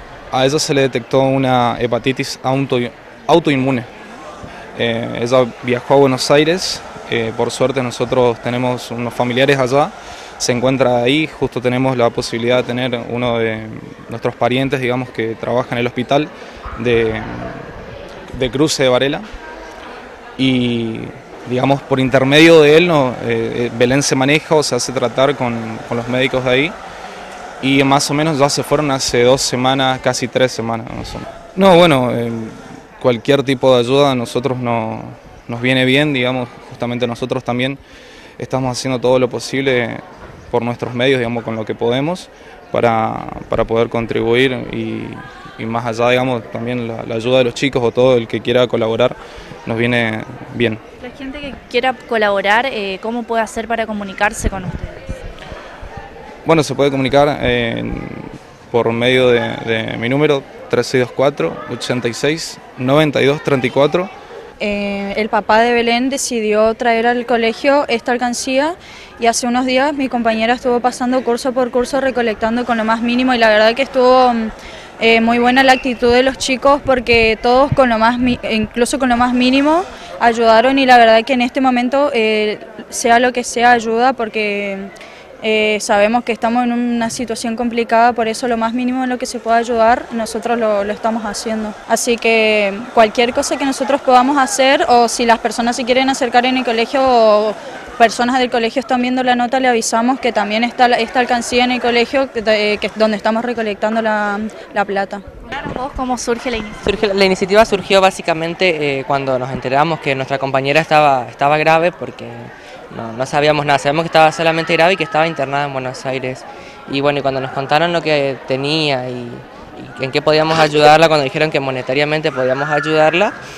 A ella se le detectó una hepatitis auto, autoinmune. Eh, ella viajó a Buenos Aires, eh, por suerte nosotros tenemos unos familiares allá, se encuentra ahí, justo tenemos la posibilidad de tener uno de nuestros parientes, digamos, que trabaja en el hospital de, de Cruce de Varela. Y digamos, por intermedio de él, no, eh, Belén se maneja o se hace tratar con, con los médicos de ahí y más o menos ya se fueron hace dos semanas, casi tres semanas. No, bueno, eh, cualquier tipo de ayuda a nosotros no, nos viene bien, digamos, justamente nosotros también estamos haciendo todo lo posible por nuestros medios, digamos, con lo que podemos para, poder contribuir y, más allá, digamos, también la, ayuda de los chicos o todo el que quiera colaborar nos viene bien. La gente que quiera colaborar, eh, ¿cómo puede hacer para comunicarse con ustedes? Bueno, se puede comunicar por medio de, mi número 3624 86 92 34. el papá de Belén decidió traer al colegio esta alcancía y hace unos días mi compañera estuvo pasando curso por curso recolectando con lo más mínimo y la verdad que estuvo eh, muy buena la actitud de los chicos porque todos con lo más, incluso con lo más mínimo ayudaron y la verdad que en este momento eh, sea lo que sea ayuda porque eh, sabemos que estamos en una situación complicada, por eso lo más mínimo en lo que se pueda ayudar, nosotros lo, estamos haciendo. Así que cualquier cosa que nosotros podamos hacer, o si las personas se quieren acercar en el colegio, o personas del colegio están viendo la nota, le avisamos que también está esta alcancía en el colegio, que, donde estamos recolectando la, plata. ¿Cómo surge la iniciativa? la iniciativa surgió básicamente eh, cuando nos enteramos que nuestra compañera estaba, estaba grave, porque no, no sabíamos nada, sabíamos que estaba solamente grave y que estaba internada en Buenos Aires. Y bueno, y cuando nos contaron lo que tenía y, en qué podíamos ayudarla, cuando dijeron que monetariamente podíamos ayudarla,